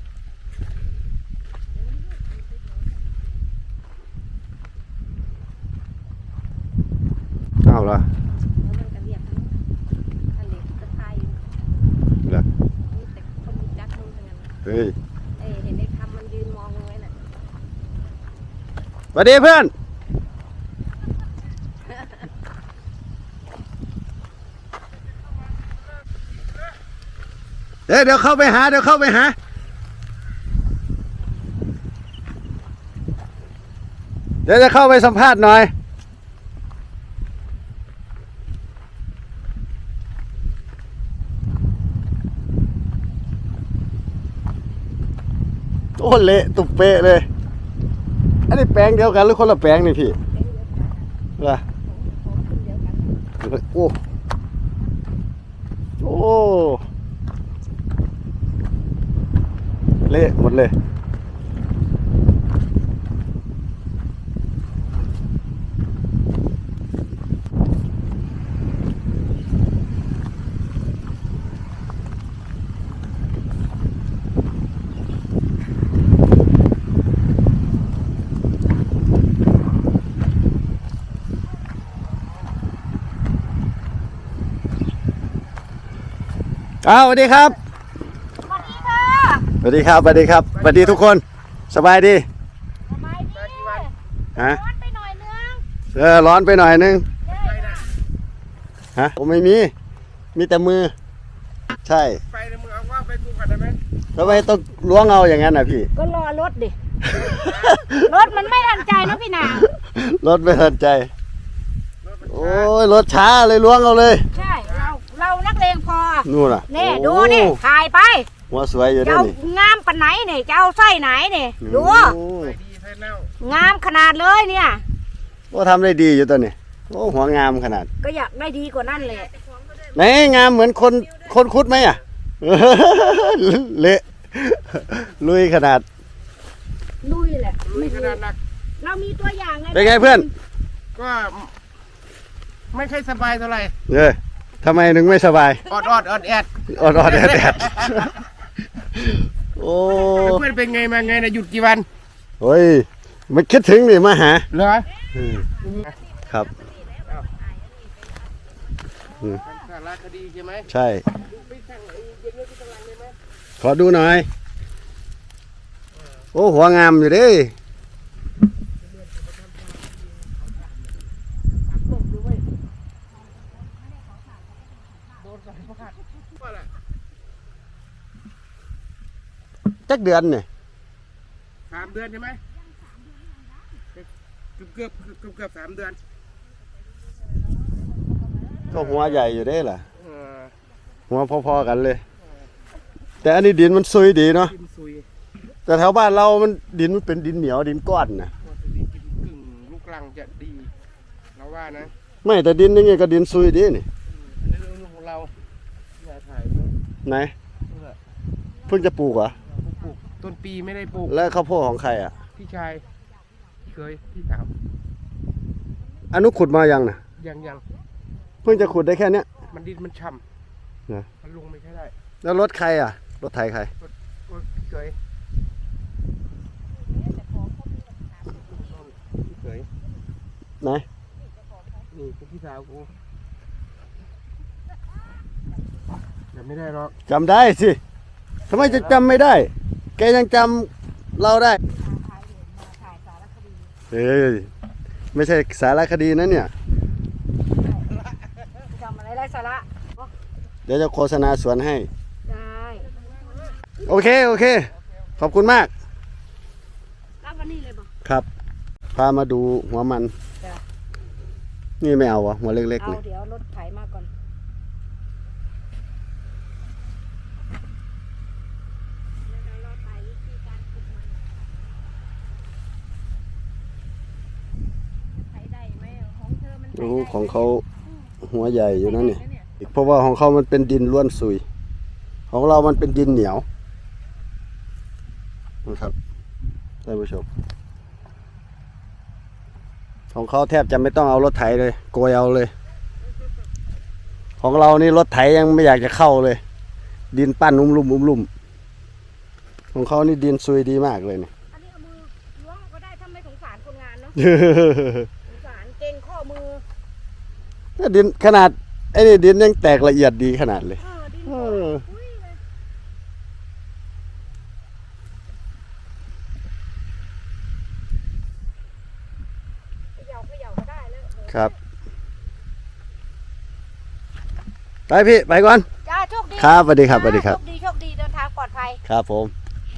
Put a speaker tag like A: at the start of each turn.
A: เอาละ
B: แล้วมันก็เรียกทะเลตะไคร้
A: เหรอ
B: แต่เขามีจักนู่นทั้งนั้นน่ะ
A: เฮ้ย
B: เอ้ยเห็นไอ้คำมันยืนมองไว้น่ะ
A: ส วัสดีเพื่อน เดี๋ยวเดี๋ยวเข้าไปหา เดี๋ยวเข้าไปหาเดี๋ยวจะเข้าไปสัมภาษณ์หน่อย โอ้เละตุบเปะเลย อันนี้แปลงเดียวกันหรือคนละแปลงนี่พี่
B: เป็นเดียวกัน
A: เหรอ
B: ของขึ้นเดียวกัน
A: โอ้โอ้เละหมดเลย อ้าวสวัสดีครับ
B: สวัสดีค่ะ
A: สวัสดีครับสวัสดีครับสวัสดีทุกคนสบายดี
B: สบายดีร้
A: ฮะ
B: อนไปหน่อยนึง
A: เออร้อนไปหน่อยนึง
B: ใช่
C: ไปนะ
A: ฮะผมไม่มี มีแต่มือ ใช่
C: ไปนะมึงเอาว่าไปกูก่อนได้ไหม
A: ทำไมต้องล้วงเอาอย่างนั้นอะพี่
B: ก็รอรถดิรถมันไม่ทันใจนะพี่นาง
A: รถไม่ทันใจ
C: รถมัน
A: โอ้ยรถช้าเลยล้วงเอาเลย
B: ใช่ เราเรานัก เลงพอ
A: นู่นอะ
B: นี่
A: โอ้
B: ดูนี่ถ่ายไป
A: หัวสวยอยู่
B: จะ
A: ด้วย
B: เอา
A: นี่
B: งามปานไหนเนี่ยจะเอาไส้ไหนเนี่ยดู
A: โอ้
C: ไปดีไทยเน่างา
B: มขนาดเลยเนี่ย
A: โอ้ทำได้ดีอยู่ตัวนี้โอ้หัวงามขนาด
B: ก็อยากได้ดีกว่านั่นแหละ
A: ไหนงามเหมือนคนคนคุดไหมอะ เละลุยขนาด
B: ลุยแหละ
C: ลุยขนาดหนัก
B: เรามีตัวอย่างไง
A: เป็นไงเพื่อน
C: ก็ไม่ค่อยสบายเท่าไหร่
A: เออ ทำไมถึงไม่สบาย
C: ออดออดออดแอด
A: ออดอดแดดแดดโอ้
C: เพื่อนเป็นไงมาไงนะหยุดกี่วัน
A: โอ้ยมันคิดถึงนี่มาหา
C: เหรอ
A: อืมครับ
C: สารคดีใช่ไหม
A: ใช่
C: ไปสั่งไอ้เย็นนี้ที่กำลังได้ไหม
A: ขอดูหน่อย โอ้หัวงามอยู่เดิ
C: โด นสายพาดว่าล่ะ
A: จักเดือนเนี่ย
C: สามเดือนใช่ไหมเกือบเกือบเกือบเกือบสามเดือน
A: ก็หัวใหญ่อยู่เด้ล่ะ
C: เออ
A: หัวพอๆกันเลย แต่อันนี้ดินมันซุยดีเนาะ
C: กินซุย
A: แต่แถวบ้านเรามันดินมันเป็นดินเหนียวดินก้อนนะ
C: ก็จะดีกินกึ่งลูกลังจะดีเราว่านะ
A: ไม่แต่ดินอยังไงก็ดินซุยดีนี่
C: อันนี้เรื่องของเราอย่าถ่ายเนอะ
A: ไหน
C: นี่แหละ
A: เพิ่งจะปลูกเหรอ
C: ปลูกต้นปีไม่ได้ปลูก
A: แล้วข้าวโพดของใครอะ
C: พี่ชายพี่เคยพี่สาว
A: อนุขุดมายังนะ
C: ยังยัง
A: เพิ่งจะขุดได้แค่เนี้ย
C: มันดินมันฉ่
A: เหรอำ
C: มันลงไม่ค่อยได้
A: แล้วรถใครอะ รถไถใคร
C: ก็พี่เคยพี่เคย
A: ไหน
C: นี่เป็นพี่สาวกู จำไม่ได้หรอก
A: จำได้สิทำไมจะจำไม่ได้ แกยังจำเราได้
B: ถ่ายสารคดี
A: เอ้ยไม่ใช่สารคดีนะเนี่ย
B: ทำอะไรไร้สาระ
A: เดี๋ยวจะโฆษณาสวนให้
B: ได้
A: โอเค โอเค ขอบคุณมาก
B: รับวันนี้เลยบอก
A: ครับ พามาดูหัวมัน
B: จ้ะ
A: นี่ไม่เอาวะหัวเล็กๆ
B: เอา
A: นี่
B: เดี๋ยวรถไถมาก่อนไถได้ไหมของเธ อมันไถ
A: โอ้
B: ได้
A: ของเขาหัวใหญ่อยู่นะเนี่ยเพราะว่าของเขามันเป็นดินล้วนซุย ของเรามันเป็นดินเหนียวนะครับท่านผู้ชมของเขาแทบจะไม่ต้องเอารถไถเลยโกยเอาเลย ของเรานี่รถไถยังไม่อยากจะเข้าเลย ดินปั้นอุ้มลุ่มอุ้มลุ่มของเขานี่ดินซุยดีมากเลยเนี่ย
B: อันนี้เอามือล้วงก็ได้ถ้าไม่สงสารคนงานเนาะ สงสารเก่งข้อมือ
A: ถ้า ดินขนาดไอ้นี่ดินยังแตกละเอียดดีขนาดเลย
B: เออดิน
A: เอ
B: โป่
A: อ
B: อุ้ยเลยเขย่าเขย่าก็ได้แล้วเออ
A: ครับ ไปพี่ ไปก่อน
B: จ้าโชคดี
A: ครับสวัสดีครับสวัสดีครับ
B: โชคดีโชคดีเดินทางปลอดภัย
A: ครับผม